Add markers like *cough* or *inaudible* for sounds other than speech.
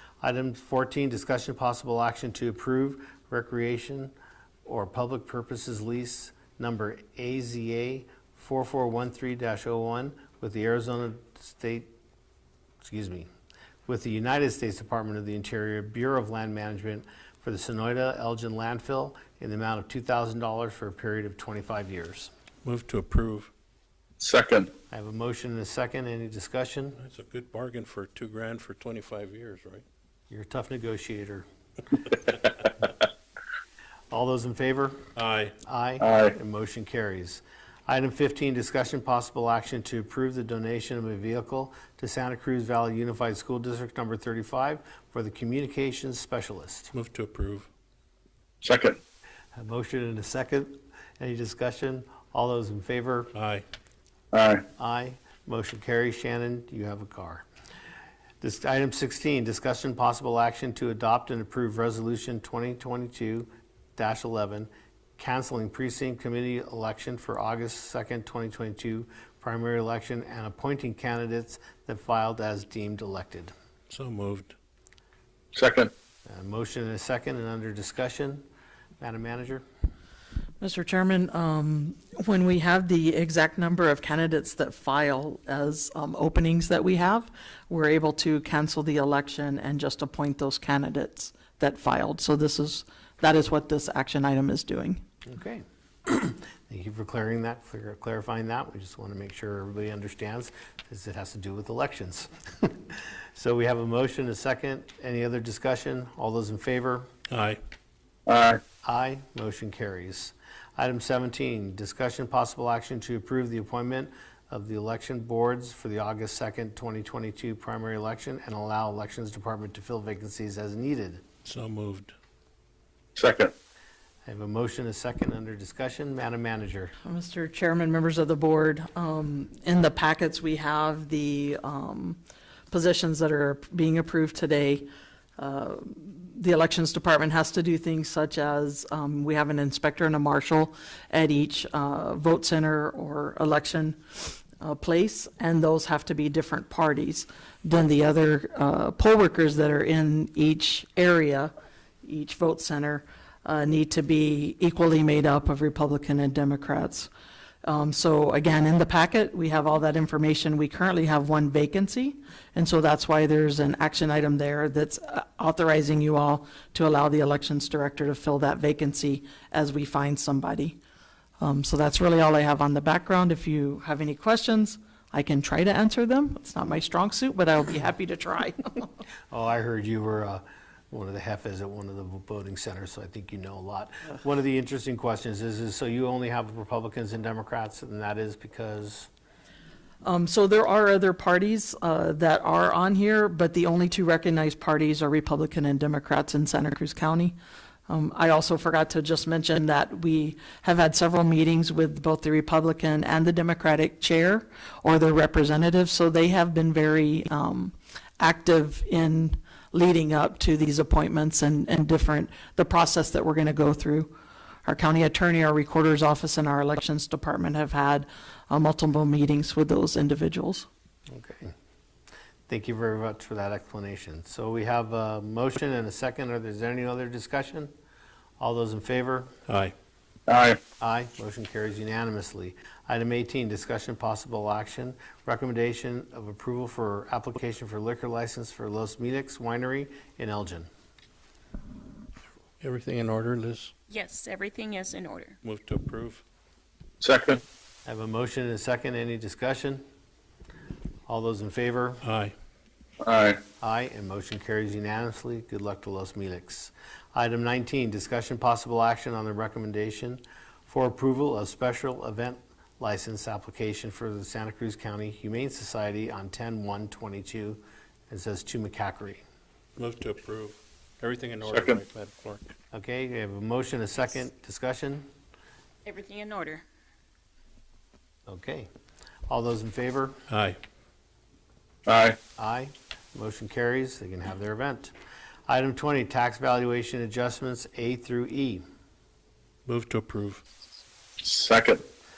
Item 14, discussion of possible action to approve recreation or public purposes lease number AZA 4413-01 with the Arizona State excuse me, with the United States Department of the Interior Bureau of Land Management for the Sonoyta Elgin landfill in the amount of $2,000 for a period of 25 years. Move to approve. Second, I have a motion and a second. Any discussion? That's a good bargain for two grand for 25 years, right? You're a tough negotiator. All those in favor? Aye. Aye. Aye. And motion carries. Item 15, discussion possible action to approve the donation of a vehicle to Santa Cruz Valley Unified School District Number 35 for the communications specialist. Move to approve. second, A motion and a second. Any discussion? All those in favor? Aye. aye, Aye. Motion carries. Shannon, you have a car. This, item 16, discussion possible action to adopt and approve Resolution 2022-11, canceling precinct committee election for August 2nd, 2022 primary election and appointing candidates that filed as deemed elected. So moved. second, A motion and a second, and under discussion. Madam Manager? Mr. Chairman, um, when we have the exact number of candidates that file as um, openings that we have, we're able to cancel the election and just appoint those candidates that filed. So this is, that is what this action item is doing. Okay. *clears throat* Thank you for clearing that, for clarifying that. We just want to make sure everybody understands, because it has to do with elections. *laughs* So we have a motion, a second. Any other discussion? All those in favor? Aye. aye, Aye, motion carries. Item 17, discussion possible action to approve the appointment of the election boards for the August 2nd, 2022 primary election and allow Elections Department to fill vacancies as needed. So moved. second, I have a motion, a second, under discussion. Madam Manager? Mr. Chairman, members of the board, um, in the packets, we have the um, positions that are being approved today. Uh, The Elections Department has to do things such as, um, we have an inspector and a marshal at each uh, vote center or election uh, place, and those have to be different parties than the other uh, poll workers that are in each area each vote center uh, need to be equally made up of Republican and Democrats. Um, So again, in the packet, we have all that information. We currently have one vacancy, and so that's why there's an action item there that's uh, authorizing you all to allow the Elections Director to fill that vacancy as we find somebody. Um, So that's really all I have on the background. If you have any questions, I can try to answer them. It's not my strong suit, but I'll be happy to try. *laughs* Oh, I heard you were uh, one of the heifers at one of the voting centers, so I think you know a lot. One of the interesting questions is, is so you only have Republicans and Democrats, and that is because, Um, so there are other parties, uh, that are on here, but the only two recognized parties are Republican and Democrats in Santa Cruz County. Um, I also forgot to just mention that we have had several meetings with both the Republican and the Democratic chair or their representatives, so they have been very, um, active in leading up to these appointments and, and different, the process that we're gonna go through. Our county attorney, our recorder's office, and our elections department have had uh, multiple meetings with those individuals. okay. Thank you very much for that explanation. So we have a motion and a second. Are there any other discussion? All those in favor? Aye. aye, Aye, motion carries unanimously. Item 18, discussion possible action, recommendation of approval for application for liquor license for Los Milix Winery in Elgin. Everything in order, Liz? Yes, everything is in order. Move to approve. second, I have a motion and a second. Any discussion? All those in favor? Aye. aye, Aye, and motion carries unanimously. Good luck to Los Milix. Item 19, discussion possible action on the recommendation for approval of special event license application for the Santa Cruz County Humane Society on 10/1/22. It says to McCackery. Move to approve. Everything in order, Second. right, Madam Clerk? Okay, we have a motion, a second. Discussion? Everything in order. Okay. All those in favor? Aye. aye, Aye. Motion carries. They can have their event. Item 20, tax valuation adjustments A through E. Move to approve. second,